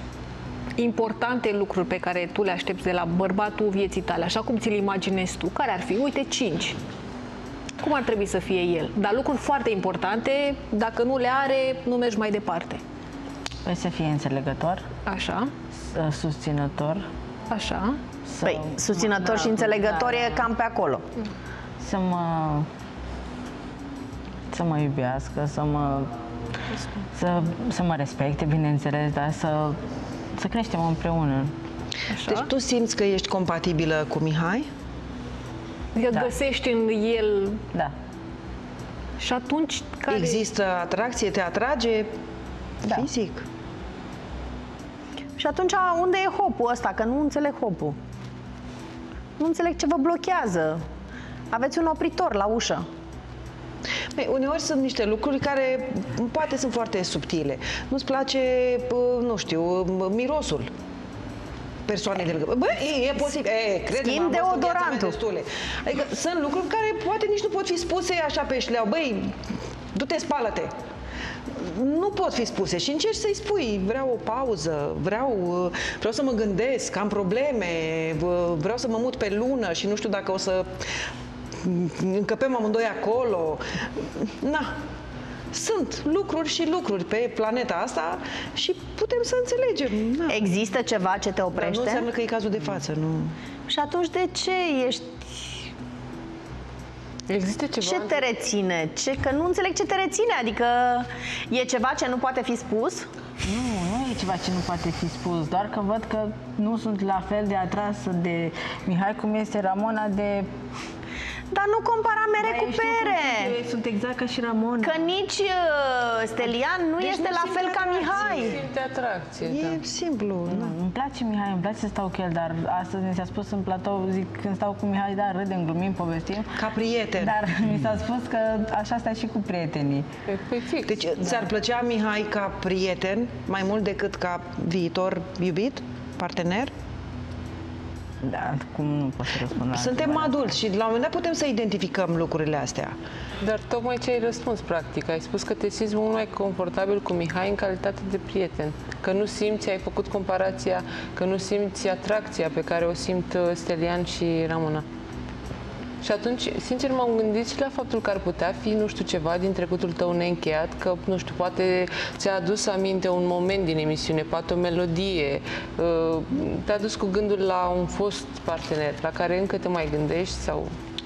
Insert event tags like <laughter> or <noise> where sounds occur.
importante lucruri pe care tu le aștepți de la bărbatul vieții tale, așa cum ți-l imaginezi tu, care ar fi? Uite, cinci. Cum ar trebui să fie el? Dar lucruri foarte importante, dacă nu le are, nu mergi mai departe. Păi să fie înțelegător, Așa, să- susținător, așa. să Păi, susținător Da, și înțelegător da, e cam pe acolo. să mă să mă iubească, să mă să, să mă respecte, bineînțeles, dar să, să creștem împreună. așa. Deci tu simți că ești compatibilă cu Mihai? Adică Da. găsești în el Da. și atunci care... Există atracție, te atrage Da. fizic? Și atunci unde e hopul ăsta? Că nu înțeleg hopul. Nu înțeleg ce vă blochează. Aveți un opritor la ușă. Băi, uneori sunt niște lucruri care poate sunt foarte subtile. Nu-ți place, pă, nu știu, mirosul persoanei de lângă. Bă, e, e posibil. E, crede Schimb deodorantul. Destule. Adică sunt lucruri care poate nici nu pot fi spuse așa pe șleau. Băi, du-te, spală-te. Nu pot fi spuse și încerci să-i spui, vreau o pauză, vreau, uh, vreau să mă gândesc, am probleme, uh, vreau să mă mut pe lună și nu știu dacă o să încăpem amândoi acolo. Na, sunt lucruri și lucruri pe planeta asta și putem să înțelegem. Na. Există ceva ce te Dar nu oprește? înseamnă că e cazul de față, nu. Și atunci de ce ești... Există ceva? Ce te reține? Ce, că nu înțeleg ce te reține. Adică e ceva ce nu poate fi spus? Nu, nu e ceva ce nu poate fi spus, doar că văd că nu sunt la fel de atrasă de Mihai cum este Ramona de... Dar nu compara mere Dar cu eu știu cum pere. sunt, eu sunt exact ca și Ramona. Că nici uh, Stelian nu Deci este nu la simte fel ca atracție. Mihai. Simte atracție, da. E simplu. Na. Îmi place Mihai, îmi place să stau cu el, dar astăzi mi s-a spus în platou, zic, când stau cu Mihai, da, râdem, glumim, povestim. Ca prieten. Dar <laughs> mi s-a spus că așa stai și cu prietenii. Păi, păi fix. Deci ți-ar plăcea Mihai ca prieten mai mult decât ca viitor iubit, partener? Da, cum nu pot să răspund la Suntem întrebarea asta? adulți și la un moment dat putem să identificăm lucrurile astea. Dar tocmai ce ai răspuns, practic. Ai spus că te simți mult mai confortabil cu Mihai în calitate de prieten. Că nu simți, ai făcut comparația, că nu simți atracția pe care o simt uh, Stelian și Ramona. Și atunci, sincer, m-am gândit și la faptul că ar putea fi, nu știu, ceva din trecutul tău neîncheiat, că, nu știu, poate ți-a adus aminte un moment din emisiune, poate o melodie, uh, te-a dus cu gândul la un fost partener la care încă te mai gândești sau...